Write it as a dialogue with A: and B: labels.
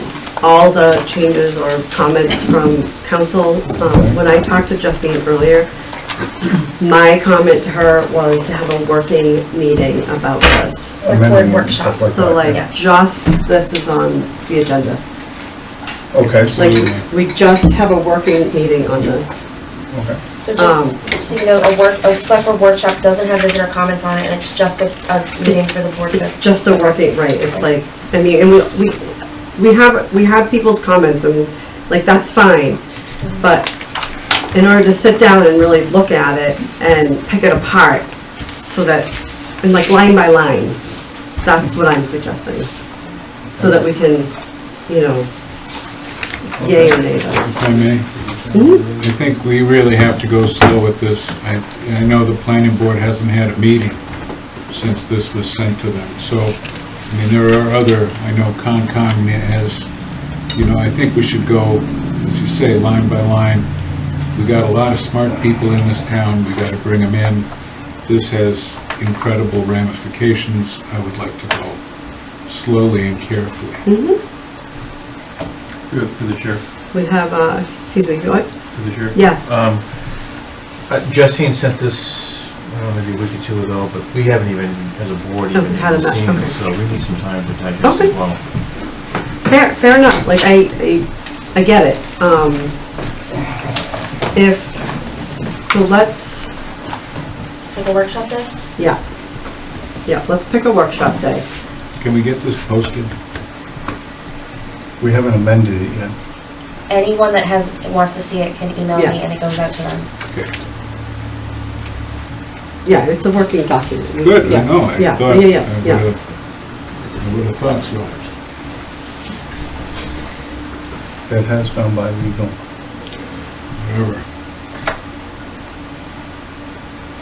A: all the changes or comments from council. Um, When I talked to Justine earlier, my comment to her was to have a working meeting about this.
B: Select board
C: Amendments,
B: workshop.
C: stuff
A: So
C: that.
A: like, just, this is on the agenda.
C: Okay, so,
A: Like,
C: you-
A: we just have a working meeting on this.
C: okay.
B: So just,
A: Um,
B: so you know, a work, a select board workshop doesn't have visitor comments on it, and it's just a, a meeting for the board
A: It's
B: to.
A: just a working, right, it's like, I mean, and we, we, we have, we have people's comments and, like, that's fine. But in order to sit down and really look at it and pick it apart so that, and like line by line, that's what I'm suggesting. So that we can, you know, yay or nay those.
D: If I may, I think we really have to go slow with this. I, I know the planning board hasn't had a meeting since this was sent to them, so, I mean, there are other, I know Concom has, you know, I think we should go, as you say, line by line. We got a lot of smart people in this town, we gotta bring them in. This has incredible ramifications, I would like to go slowly and carefully.
E: Through through the chair,
A: We have, uh, excuse me, what?
E: through the chair.
A: Yes,
E: Um, uh, Justine sent this, I don't know, maybe a week or two ago, but we haven't even, as a board,
A: Oh,
E: even
A: had enough,
E: seen this, so
A: okay.
E: we need some time to digest
A: Okay.
E: as well.
A: fair, fair enough, like, I, I, I get it. Um, if, so let's,
B: For the workshop day?
A: yeah, yeah, let's pick a workshop day.
D: Can we get this posted?
C: We haven't amended it yet.
B: Anyone that has, wants to see it can email
A: Yeah.
B: me, and it goes out to them.
D: Okay.
A: Yeah, it's a working document. We-
D: Good,
A: yeah,
D: I know, I
A: Yeah,
D: thought.
A: yeah,
D: I
A: yeah, yeah.
D: would've- I would have thought so.
C: That has gone by legal.
D: Whatever.